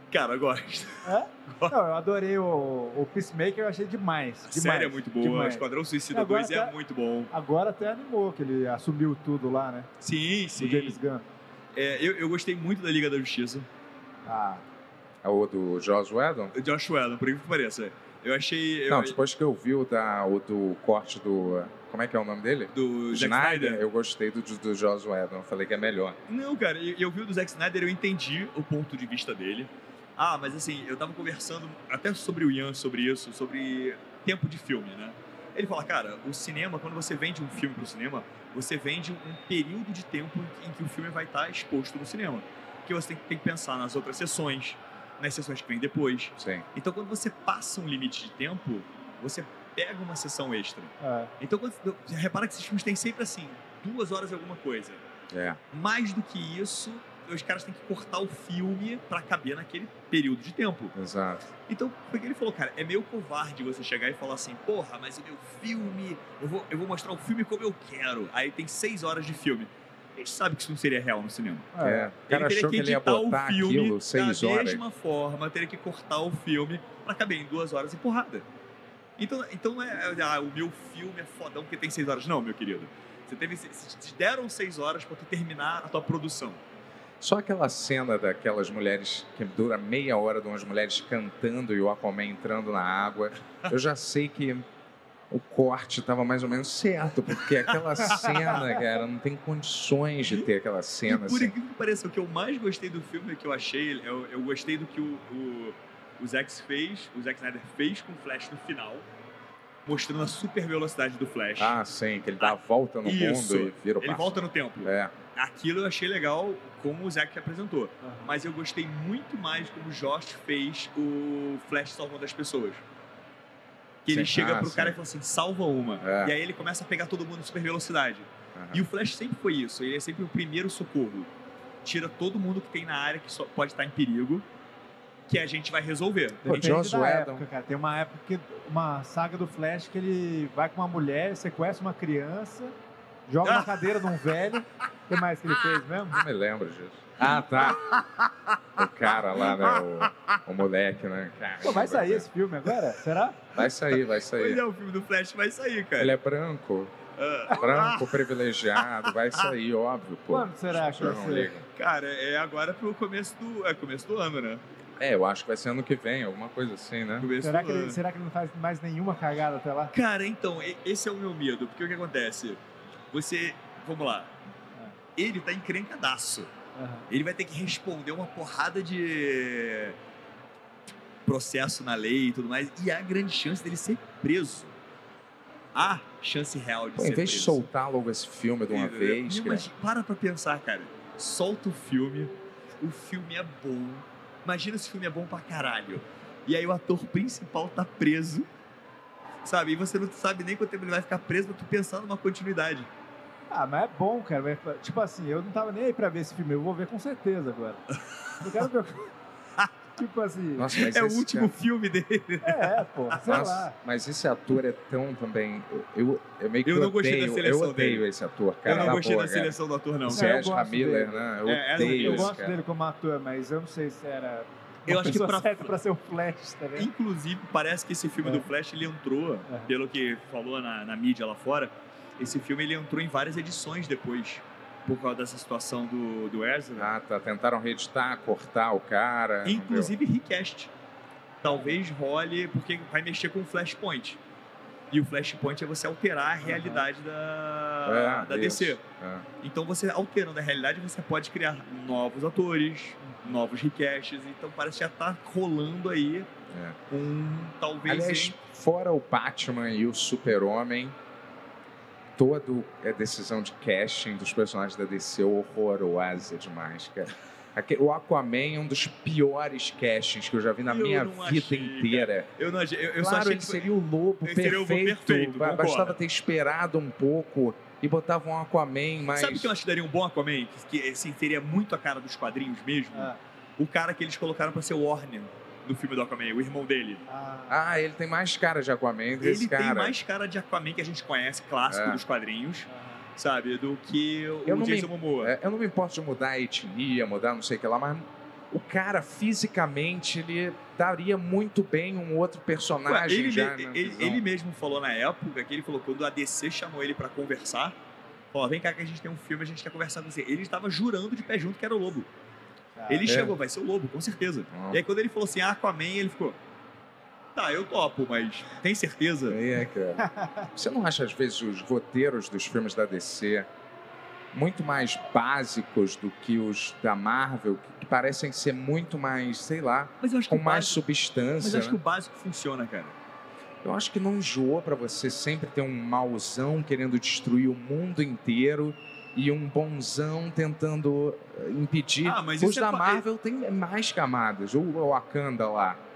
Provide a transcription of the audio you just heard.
Cara, eu gosto. Não, eu adorei o, o Peacemaker, eu achei demais. A demais série é muito boa, demais. Esquadrão Suicida E agora 2 é tá- muito bom. Agora até animou que ele assumiu tudo lá, né? Sim, sim. O James Gunn. É, eu, eu gostei muito da Liga da Justiça. Ah, É o do Joss Whedon? O Josh Whedon, por incrível que pareça. Eu achei... Eu, Não, depois que eu vi o, da, o do corte do... Como é que é o nome dele? do Zack Snyder, eu gostei do, do Joss Whedon. Eu falei que é melhor. Não, cara, eu, eu vi o do Zack Snyder, eu entendi o ponto de vista dele. Ah, mas assim, eu tava conversando até sobre o Ian, sobre isso, sobre tempo de filme, né? Ele fala, cara, o cinema, quando você vende um filme pro cinema, você vende um período de tempo em que o filme vai estar exposto no cinema. Que você tem que, tem que pensar nas outras sessões, nas sessões que vem depois. Sim. Então, quando você passa um limite de tempo, você pega uma sessão extra. é. Então, quando, repara que esses filmes têm sempre assim, duas horas e alguma coisa. É. Mais do que isso, os caras têm que cortar o filme pra caber naquele período de tempo. Exato. Então, porque ele falou, cara, é meio covarde você chegar e falar assim, porra, mas o meu filme, eu vou, eu vou mostrar o filme como eu quero. Aí tem seis horas de filme. A gente sabe que isso não seria real no cinema. É. O cara Ah, teria achou que ele ia editar botar o filme aquilo seis da horas. mesma forma, teria que cortar o filme pra caber em duas horas e porrada. Então, então não é, ah, o meu filme é fodão porque tem seis horas. Não, meu querido. Você teve, se- se te deram seis horas pra tu terminar a tua produção. Só aquela cena daquelas mulheres que dura meia hora de umas mulheres cantando e o Aquaman entrando na água. Eu já sei que o corte estava mais ou menos certo, porque aquela cena, cara, não tem condições de ter aquela E cena por assim. incrível que pareça, o que eu mais gostei do filme, que eu achei, eu, eu gostei do que o, o, o Zack fez, o Zack Snyder fez com o Flash no final, mostrando a super velocidade do Flash. Ah, sim, que ele dá a volta no Isso. mundo e vira o Ele volta no tempo. É, Aquilo eu achei legal como o Zack apresentou. Aham. Mas eu gostei muito mais como o Josh fez o Flash salvando as pessoas. Que ele Sim. chega Ah, pro sim. cara e fala assim, salva uma. É. E aí ele começa a pegar todo mundo em super velocidade. aham. E o Flash sempre foi isso, ele é sempre o primeiro socorro. Tira todo mundo que tem na área que só pode estar em perigo, que a gente vai resolver. Pô, é Depende Joss da Whedon. época, cara. Tem uma época que. Uma saga do Flash que ele vai com uma mulher, sequestra uma criança, joga Ah. na cadeira de um velho. O que mais que ele fez mesmo? Não me lembro disso. Ah, tá. O cara lá, né? O, o moleque, né? Caramba, Pô, vai sair esse filme agora? Será? Vai sair, vai Pois sair. é, o filme do Flash vai sair, cara. Ele é branco. Ah, branco, privilegiado, vai sair, óbvio, pô. Quando será As que pessoas vai não ser? ligam. cara, é agora pro começo do. É começo do ano, né? É, eu acho que vai ser ano que vem, alguma coisa assim, né? Começo Será do que, ele, ano. será que ele não faz mais nenhuma cagada até lá? Cara, então, e- esse é o meu medo, porque o que acontece? Você. Vamos lá. Ele tá encrencadaço. Aham. Ele vai ter que responder uma porrada de processo na lei e tudo mais. E há grande chance dele ser preso. Há chance real de Pô, ser em vez de preso. soltar logo esse filme de uma Entendeu? vez, é- Não, cara. mas para pra pensar, cara. Solta o filme. O filme é bom. Imagina se o filme é bom pra caralho. E aí o ator principal tá preso, sabe? E você não sabe nem quanto tempo ele vai ficar preso, mas tu pensando numa continuidade. Ah, mas é bom, cara. mas, Tipo assim, eu não tava nem aí pra ver esse filme, eu vou ver com certeza agora. Não quero ver. tipo assim. Nossa, mas é o esse último filme dele. É, pô, sei Nossa, lá. mas esse ator é tão também. Eu, eu meio que Eu não odeio, gostei da seleção eu odeio dele. esse ator, Eu cara. não na gostei boa, é. da seleção do ator, Cara. não. Não, eu Sérgio gosto Hamiller, dele. né? Eu É, essa- odeio Eu esse gosto cara. dele como ator, mas eu não sei se era. Eu uma acho que pessoa pra- certa pra ser o Flash, tá ligado? Inclusive, parece que esse filme É. do Flash, ele entrou, É. pelo que falou na, na mídia lá fora, esse filme ele entrou em várias edições depois, por causa dessa situação do, do Ezra. Ah, tá. Tentaram reeditar, cortar o cara. É, não deu. Inclusive request. Talvez role, porque vai mexer com o Flashpoint. E o Flashpoint é você alterar a realidade da, É, da isso. DC. É. Então você alterando a realidade, você pode criar novos atores, novos requests. Então parece que já tá rolando aí um talvez. É. Aliás, hein? fora o Batman e o Super-Homem, toda a decisão de casting dos personagens da DC é horrorosa demais, cara. Aque- O Aquaman é um dos piores castings que eu já vi na Eu minha não vida achei, cara. inteira. eu não achei- eu, eu só claro, achei ele que foi- seria o lobo ele perfeito. seria o lobo perfeito, ba- concordo. Bastava ter esperado um pouco e botava um Aquaman mais... Sabe o que eu acho que daria um bom Aquaman? Que, que assim, seria muito a cara dos quadrinhos mesmo? Ah, O cara que eles colocaram pra ser o Warner no filme do Aquaman, o irmão dele. ah, Ah, ele tem mais cara de Aquaman do que esse Ele cara. tem mais cara de Aquaman que a gente conhece, clássico É. dos quadrinhos, ah. sabe? Do que o Eu não Jason me- Momoa. É, Eu não me importo de mudar a etnia, mudar não sei o que lá, mas o cara fisicamente ele daria muito bem um outro Ué, personagem ele, já. me- na ele- visão. ele mesmo falou na época que ele falou quando a DC chamou ele pra conversar. Ó, vem cá que a gente tem um filme, a gente quer conversar com você. Ele estava jurando de pé junto que era o Lobo. ele é? chegou, vai ser o Lobo, com certeza. Não. E aí quando ele falou assim, ah, Aquaman, ele ficou... Tá, eu topo, mas tem certeza? É, cara. Você não acha às vezes os roteiros dos filmes da DC muito mais básicos do que os da Marvel, que- que parecem ser muito mais, sei lá, Mas eu acho que com o mais básico, mas substância. eu acho que né? o básico funciona, cara. Eu acho que não enjoou pra você sempre ter um mauzão querendo destruir o mundo inteiro e um bonzão tentando eh, impedir. Ah, mas Os isso é da fa- Marvel tem mais camadas. O Wakanda lá.